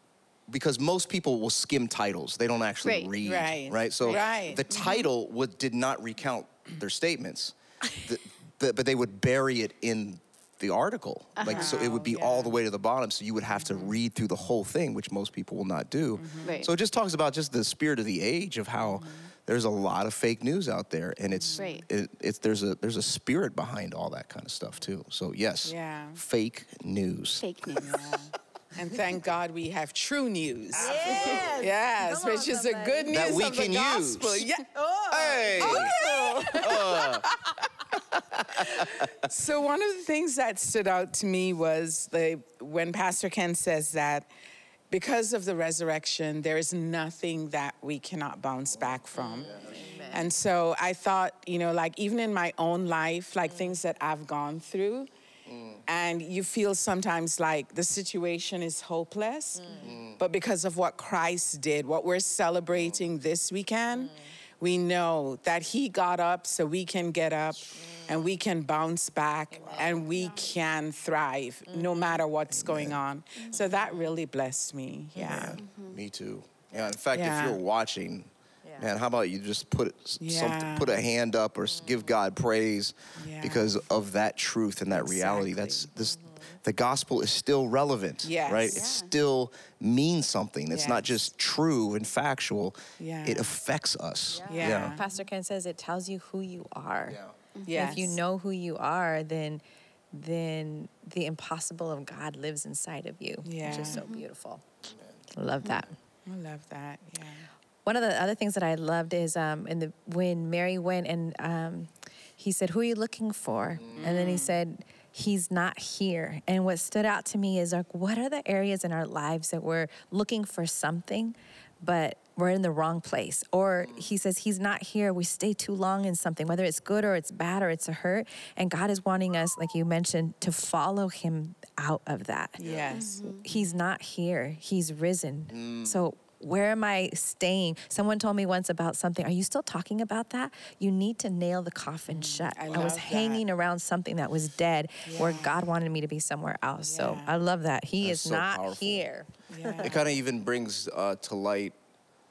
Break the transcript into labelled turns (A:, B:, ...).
A: because most people will skim titles they don't actually
B: Right.
A: read
B: Right.
A: right so
B: Right.
A: the mm-hmm. title would did not recount their statements the, the, but they would bury it in the article like so it would be uh-huh, all the way to the bottom so you would have to read through the whole thing which most people will not do
C: Right.
A: so it just talks about just the spirit of the age of how mm-hmm. there's a lot of fake news out there and it's
C: Right.
A: it, it's there's a there's a spirit behind all that kind of stuff too so yes
B: Yeah.
A: fake news
C: Fake news.
B: And thank God we have true news.
D: Yes.
B: Yes,
D: Come on,
B: which is the
D: somebody.
B: good news
A: That we
B: of the
A: can
B: gospel.
A: use.
B: Yeah.
A: Oh, hey.
B: Oh. so one of the things that stood out to me was the when Pastor Ken says that because of the resurrection, there is nothing that we cannot bounce back from. And so I thought, you know, like even in my own life, like things that I've gone through, and you feel sometimes like the situation is hopeless, mm. but because of what Christ did, what we're celebrating mm. this weekend, mm. we know that He got up so we can get up and we can bounce back and we can thrive no mm-hmm. matter what's going on. So mm-hmm. that really blessed me. Yeah. Mm-hmm.
A: Me too. Yeah. In fact,
B: Yeah.
A: if you're watching, man, how about you just put
B: Yeah.
A: something, put a hand up or s- give God praise because of that truth and that reality. That's this. The gospel is still relevant,
B: Yes.
A: right? It still means something. It's not just true and factual.
B: Yeah.
A: It affects us.
B: Yeah.
E: Pastor Ken says it tells you who you are.
B: Yes.
E: If you know who you are, then then the impossible of God lives inside of you, which
B: Yeah.
E: is so beautiful. Love that.
B: I love that. Yeah.
E: One of the other things that I loved is um, in the when Mary went and um, he said, "Who are you looking for?" And then he said, "He's not here." And what stood out to me is like, what are the areas in our lives that we're looking for something, but we're in the wrong place. Or he says he's not here. We stay too long in something, whether it's good or it's bad or it's a hurt. And God is wanting us, like you mentioned, to follow him out of that.
B: Yes.
E: He's not here. He's risen. So where am I staying? Someone told me once about something. Are you still talking about that? You need to nail the coffin shut. I, was
B: love that.
E: hanging around something that was dead where God wanted me to be somewhere else. So I love that. He
A: That's
E: is
A: so
E: not
A: powerful.
E: here.
A: It kind of even brings uh, to light